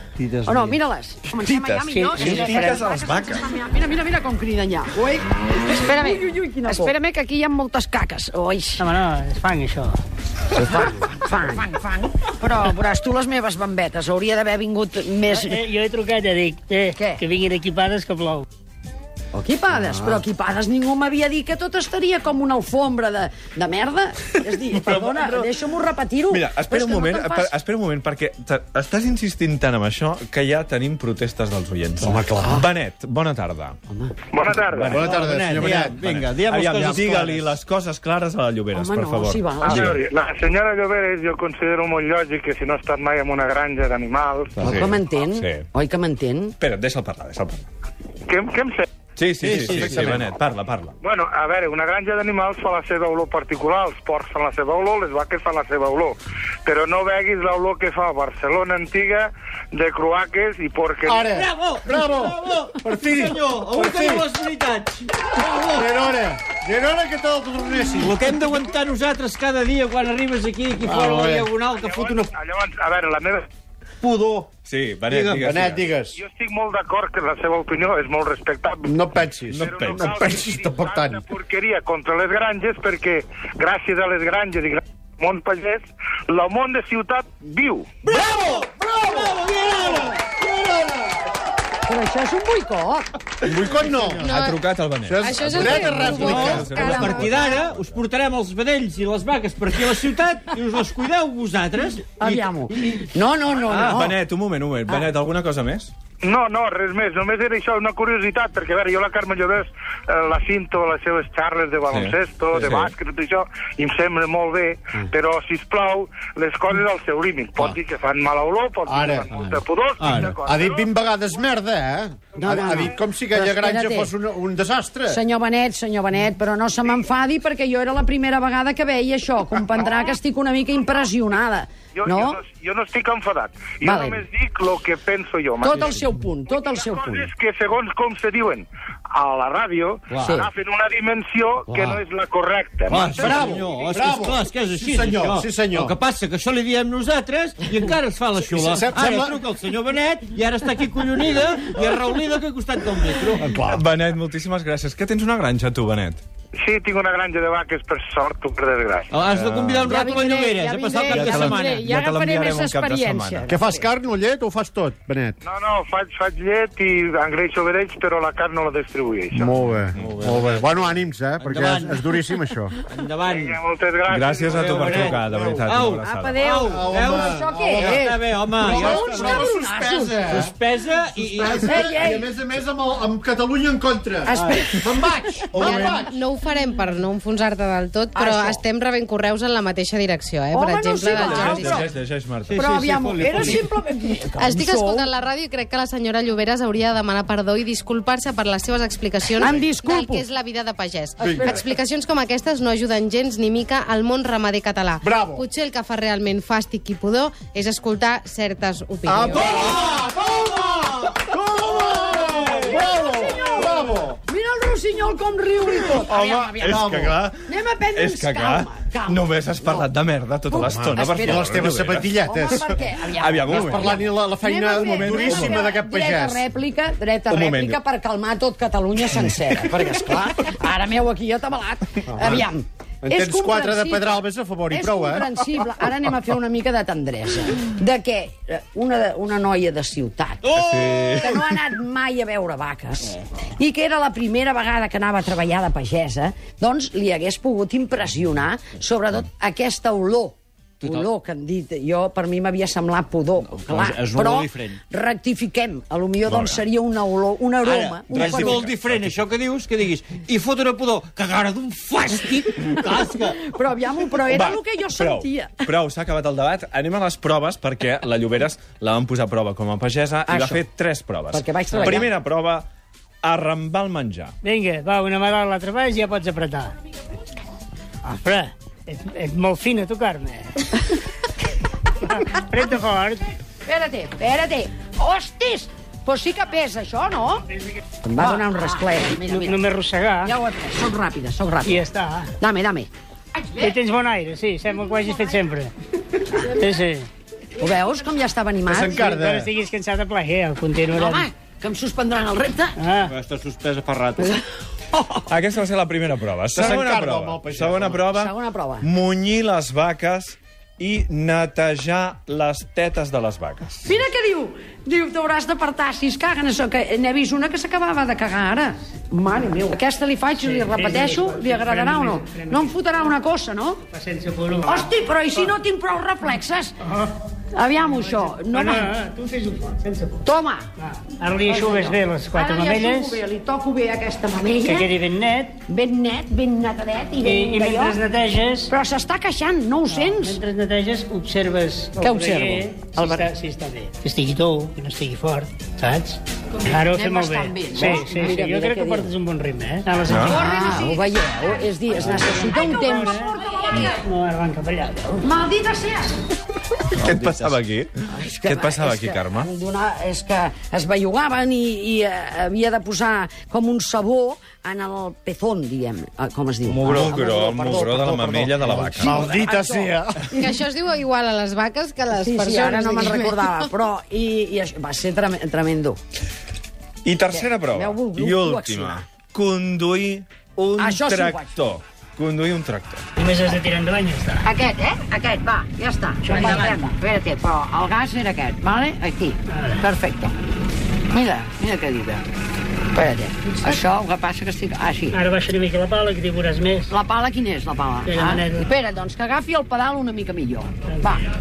Tires O no, mil. mira-les. Comencem allà millor. sí, sí, Piques a les vaques. Mira, mira, mira com criden allà. Ui, Espérame. ui, ui, quina por. Espérame que aquí hi ha moltes caques. Ui, No, home, no, és fang, això. fang, fang, fang. Però veuràs tu les meves bambetes. Hauria d'haver vingut més... Eh, jo he trucat i dic eh, Què? que vinguin equipades que plou. Equipades, però equipades ningú m'havia dit que tot estaria com una alfombra de, de merda. És a dir, perdona, deixa'm-ho repetir-ho. Mira, Però espera és un que no moment, te'n no fas. espera un moment, perquè te- estàs insistint tant amb això que ja tenim protestes dels oients. Home, clar. Benet, bona tarda. Bona tarda. Bona tarda, Bona senyor nit. Benet. Vinga, diem les coses digue-li clares. les coses clares a la Lloberes, Home, per no, favor. si val. A Sí. veure, la senyora Lloberes jo considero molt lògic que si no ha estat mai en una granja d'animals... Clar. Oi Sí. que m'entén? Sí. Oi que m'entén? Espera, deixa'l parlar, deixa'l parlar. Què, què em sé? Sí, sí, sí, sí, sí, sí perfectament. Benet, parla, parla. Bueno, a veure, una granja d'animals fa la seva olor particular, els porcs fan la seva olor, les vaques fan la seva olor, però no veguis l'olor que fa Barcelona antiga de croaques i porqueries. Ara, Bravo! Bravo! Per fi! Sí, senyor, avui Per fi! teniu les veritats. Gerona! Gerona, que te'l tornessis! El que hem d'aguantar nosaltres cada dia quan arribes aquí, aquí Ah, fora, a la bé. Diagonal, que fot una... Llavors, llavors, a veure, la meva... Pudor! Sí, Benet, Digue'm, digues. Benet, digues. Jo estic molt d'acord que la seva opinió és molt respectable. No et pensis. No et Però pensis. cal No pensis dir tampoc tanta tant. porqueria contra les granges perquè gràcies a les granges i gràcies al món pagès, el món de ciutat viu. Però això és un boicot. Un boicot no! Ha trucat el Benet. Això és el Benet, que- res, No, boicot. A partir d'ara us portarem els vedells i les vaques per aquí a la ciutat i us les cuideu vosaltres. Aviam-ho. No, no, no, Ah, no. Benet, un moment, un moment. Benet, alguna cosa més? No, no, res més. Només era això, una curiositat, perquè, a veure, jo la Carme Llobés eh, la cinto a les seves xarres de baloncesto, Sí. de Sí. bàsquet, tot això, i em sembla molt bé, però, si us plau, les coses al seu límit. Pot dir que fan mala olor, pot dir Ara, que fan molta pudor, estic Ara. d'acord, Ha dit però- 20 vegades merda, eh? No, no, Ha- Ha no. dit com si aquella Però granja espera't. fos un, un desastre. Senyor Benet, senyor Benet, però no se m'enfadi perquè jo era la primera vegada que veia això. Comprendrà que estic una mica impressionada, Jo no? Jo, no, jo no estic enfadat. Jo Vale. només dic el que penso jo. Tot el seu punt, tot el seu punt. Coses que, segons com se diuen a la ràdio, Clar. agafen una dimensió que no és la correcta. Clar, sí, Bravo, senyor, és que, bravo. és clar, és que és així, Sí, senyor, això. sí, senyor. El que passa que això li diem nosaltres i encara es fa la xula. sí, Ara sembla- truca el senyor Benet i ara està aquí collonida i arraulida que ha costat del metro. Ah, Ah. Benet, moltíssimes gràcies. Que tens una granja, tu, Benet? Sí, tinc una granja de vaques, per sort o per desgràcia. Oh, Has de convidar un Ja rato a la vindré, Lloberes, ja a passar el vindré, cap de ja setmana. vindré. Ja te agafaré l'enviarem més un cap de setmana. experiència. Què fas, carn o llet o ho fas tot, Benet? No, no, faig, faig llet i engreixo vedells, però la carn no la distribueixo. Molt bé, molt bé. Bueno, ànims, eh? Perquè és, Endavant. és duríssim, això. Endavant. Vinga, moltes gràcies. Gràcies a tu per Benet. trucar, de veritat. Au. una abraçada. Apa, adéu. Au, Veus, home. això què Home, és? Està bé, home. Ja Prou, està. prou. Sospesa i... i... Ei, I a ei, més a més amb, el, amb Catalunya en contra. espera. Me'n vaig! Me'n Ja, vaig! no ho farem per no enfonsar-te del tot, però Ah, Això. estem rebent correus en la mateixa direcció, eh? Per Home, no exemple, s'hi del val, Jordi. però- Llegeix, llegeix, Marta. Però sí, aviam, fot-li, era fot-li. simplement... Estic escoltant la ràdio i crec que la senyora Lloberes hauria de demanar perdó i disculpar-se per les seves explicacions Em disculpo. del que és la vida de pagès. Vinga. Explicacions com aquestes no ajuden gens ni mica al món ramader català. Bravo. Potser el que fa realment fàstic i pudor és escoltar certes Ah, Ah, opinions. Bravo! Bravo! Mira el rossinyol com riu i tot. Home, és que clar... Anem a prendre És que clar, calma, calma. només has parlat de merda tota l'estona. per I favor, les Lloberes. Home, teves sapatilletes. per què? Aviam. Aviam, un Has parlat moment. ni la, la feina Anem a fer duríssima dreta- d'aquest pagès. Dreta rèplica, dreta Un moment. rèplica per calmar tot Catalunya sencera. perquè, esclar, ara m'heu aquí atabalat. Aviam. En és tens quatre de comprensible- Pedralbes a favor i és prou, eh? comprensible. Ara anem a fer una mica de tendresa. De que eh, una, de- una noia de ciutat, oh! que no ha anat mai a veure vaques, i que era la primera vegada que anava a treballar de pagesa, doncs li hagués pogut impressionar, sobretot, aquesta olor olor que han dit, jo per mi m'havia semblat pudor, clar, és un però olor diferent. rectifiquem, a lo millor doncs seria una olor, un aroma, Ara, un res perfum. molt diferent, això que dius, que diguis, i fot una pudor, que cara d'un fàstic, casca. Però aviam, però era Va, el que jo prou, sentia. Prou, s'ha acabat el debat. Anem a les proves, perquè la Lloberes la van posar a prova com a pagesa i va Això. fer tres proves. Perquè vaig treballar. Primera prova, arrambar el menjar. Vinga, va, una mà dalt, l'altra baix, ja pots apretar. Ofre, ets, ets molt fina, tu, Carme. Va, Apreta fort. Espérate, espérate. Hostis! Però sí que pesa, això, no? Em va donar un rasclet. Ah. Mira, No- mira. Només arrossegar Ja ho he pres. Soc ràpida, soc i ràpida. ja està. Dame, dame. I tens bon aire, sí, sembla que ho hagis fet sempre. Sí, sí. Ho veus, com ja estava animat? Desencarna. Però estiguis cansat de plaer, el continuarem. Home, que em suspendran el repte? Ah, Està suspesa per rato. Aquesta va ser la primera prova. Segona s'encarna amb prova. el pagès, Segona home. prova. Segona prova. Munyir les vaques i netejar les tetes de les vaques. Mira què diu. Diu, t'hauràs d'apartar si es caguen. Això, que n'he vist una que s'acabava de cagar ara. Mare meu. Aquesta li faig, li repeteixo, li agradarà o no? No em fotrà una cosa, no? va sense por. home. Hosti, però i si no tinc prou reflexes? Aviam això. No, Ah, No, no, me- no, tu fes-ho fort, sense por. Toma. Va, ara eh. li aixugues bé les quatre Ara li mamelles, aixugo bé, li toco bé aquesta que mamella. quedi ben net, Ben net, ben netedet i i, ben i d'allò. mentre neteges... Però s'està queixant, no ho sents? Mentre neteges, observes... el Què braguer, observo? Si, està, si està bé. Que estigui tou, que no estigui fort, saps? Ara ho anem fem molt bé. bastant bé, no? Sí, sí, Mira, sí. mira què Jo crec que diu. portes un bon ritme, eh? A les no? Ah, ho veieu? És dir, es necessita un temps... no, ara van cap allà. Maldita sea! Què et passava aquí? És que- Què et passava és aquí, que Carme? em Donar, és que es bellugaven i, i eh, havia de posar com un sabó en el pezón, diguem, eh, com es diu. Mugró Ah, gros, el perdó, mugró de la perdó, mamella de la Sí, vaca. Maldita sea. Que això es diu igual a les vaques que a les Sí, persones. sí, ara no me'n diguem-ne. recordava, però i, i això, va ser trem tremendo. I tercera prova. M'heu volgut I última. coaccionar. Conduir un Això sí ho vaig tractor. Conduir un tractor. Només has de tirar endavant i ja està. Aquest, eh? Aquest, va, ja està. Això Endavant. Espérate, però el gas era aquest, vale? Aquí. Perfecte. Mira, mira què diu. Espérate. Això, el que passa que estic... Ah, sí. Ara baixa una mica la pala, que t'hi veuràs més. La pala, quina és, la pala? Aquella maneta. Espera, doncs que agafi el pedal una mica millor. Va.